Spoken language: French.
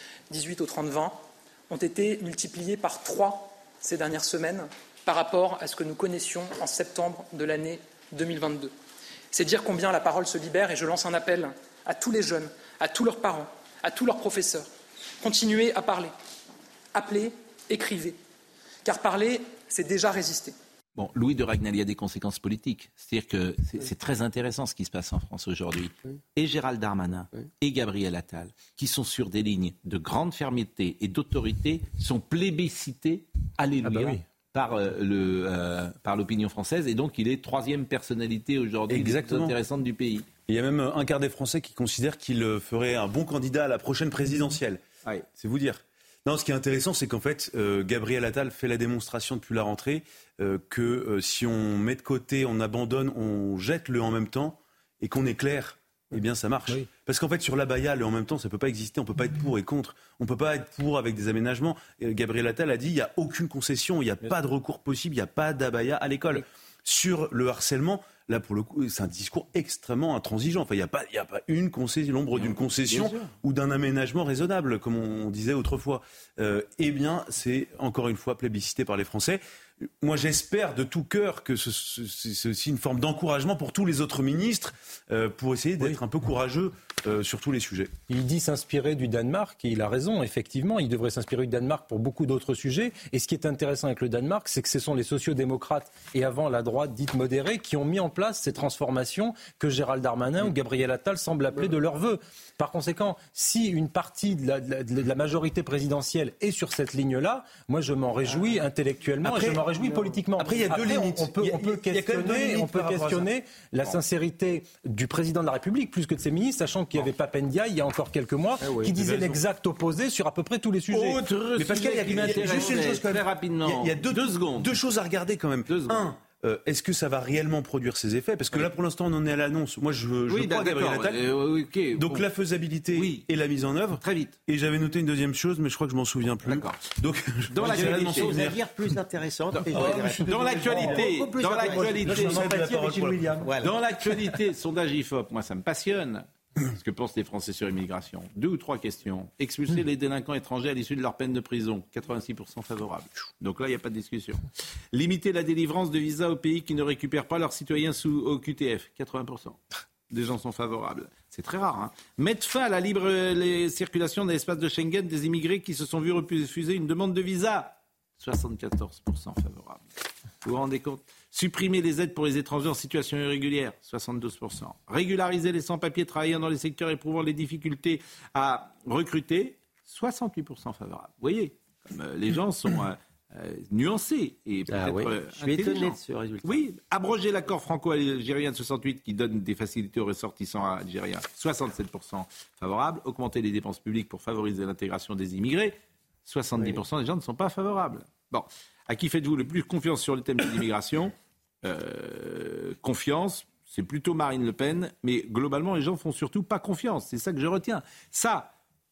18 au 30-20 ont été multipliés par trois ces dernières semaines par rapport à ce que nous connaissions en septembre de l'année 2022. C'est dire combien la parole se libère et je lance un appel à tous les jeunes, à tous leurs parents, à tous leurs professeurs. Continuez à parler. Appelez, écrivez. Car parler, c'est déjà résister. Bon, Louis de Ragnel, il y a des conséquences politiques. C'est-à-dire que c'est très intéressant ce qui se passe en France aujourd'hui. Et Gérald Darmanin et Gabriel Attal, qui sont sur des lignes de grande fermeté et d'autorité, sont plébiscités, alléluia, ah bah par euh, le euh, par l'opinion française. Et donc, il est troisième personnalité aujourd'hui intéressante du pays. Il y a même un quart des Français qui considèrent qu'il ferait un bon candidat à la prochaine présidentielle. C'est vous dire. Non, ce qui est intéressant, c'est qu'en fait, euh, Gabriel Attal fait la démonstration depuis la rentrée euh, que euh, si on met de côté, on abandonne, on jette le en même temps et qu'on est clair, eh bien ça marche. Parce qu'en fait, sur la Baïa, le en même temps, ça ne peut pas exister. On ne peut pas être pour et contre. On ne peut pas être pour avec des aménagements. Gabriel Attal a dit il n'y a aucune concession, il n'y a pas de recours possible, il n'y a pas d'abaya à l'école. Sur le harcèlement, là pour le coup, c'est un discours extrêmement intransigeant. Enfin, il n'y a pas, a pas une concession, l'ombre d'une concession ou d'un aménagement raisonnable, comme on disait autrefois. Euh, eh bien, c'est encore une fois plébiscité par les Français moi, j'espère de tout cœur que c'est aussi une forme d'encouragement pour tous les autres ministres euh, pour essayer d'être un peu courageux euh, sur tous les sujets. Il dit s'inspirer du Danemark et il a raison, effectivement. Il devrait s'inspirer du Danemark pour beaucoup d'autres sujets. Et ce qui est intéressant avec le Danemark, c'est que ce sont les sociodémocrates et avant la droite dite modérée qui ont mis en place ces transformations que Gérald Darmanin ou Gabriel Attal semblent appeler de leur vœu. Par conséquent, si une partie de la, majorité présidentielle est sur cette ligne-là, moi je m'en réjouis intellectuellement et je m'en réjouis politiquement. Après, il y a deux limites. On, peut, questionner, on peut questionner la sincérité du président de la République plus que de ses ministres, sachant qu'il y avait Papendia il y a encore quelques mois eh qui disait l'exact opposé sur à peu près tous les sujets. Mais Pascal, il y a, juste une chose très rapidement. Il y a deux, secondes. Deux choses à regarder quand même. Deux secondes. Euh, est-ce que ça va réellement produire ses effets? Parce que là, pour l'instant, on en est à l'annonce. Moi, je, je oui, crois Gabriel Attal. Euh, Donc la faisabilité et la mise en œuvre. Très vite. Et j'avais noté une deuxième chose, mais je crois que je m'en souviens plus. D'accord. Donc, dans l'actualité, vous dire plus intéressante. Dans l'actualité, dans l'actualité, dans l'actualité, sondage Ifop, moi, ça me passionne. Ce que pensent les Français sur l'immigration Deux ou trois questions. Expulser les délinquants étrangers à l'issue de leur peine de prison. 86% favorable. Donc là, il n'y a pas de discussion. Limiter la délivrance de visas aux pays qui ne récupèrent pas leurs citoyens sous au QTF. 80%. Des gens sont favorables. C'est très rare. Hein. Mettre fin à la libre circulation dans l'espace de Schengen des immigrés qui se sont vus refuser une demande de visa. 74% favorable. Vous vous rendez compte Supprimer les aides pour les étrangers en situation irrégulière, 72%. Régulariser les sans-papiers travaillant dans les secteurs éprouvant les difficultés à recruter, 68% favorables. Vous voyez, comme euh, les gens sont euh, euh, nuancés et ah peut-être Je suis étonné de ce résultat. Oui, abroger l'accord franco-algérien de 68 qui donne des facilités aux ressortissants algériens, 67% favorables. Augmenter les dépenses publiques pour favoriser l'intégration des immigrés, 70% des gens ne sont pas favorables. Bon, à qui faites-vous le plus confiance sur le thème de l'immigration euh, Confiance, c'est plutôt Marine Le Pen, mais globalement, les gens font surtout pas confiance. C'est ça que je retiens. Ça,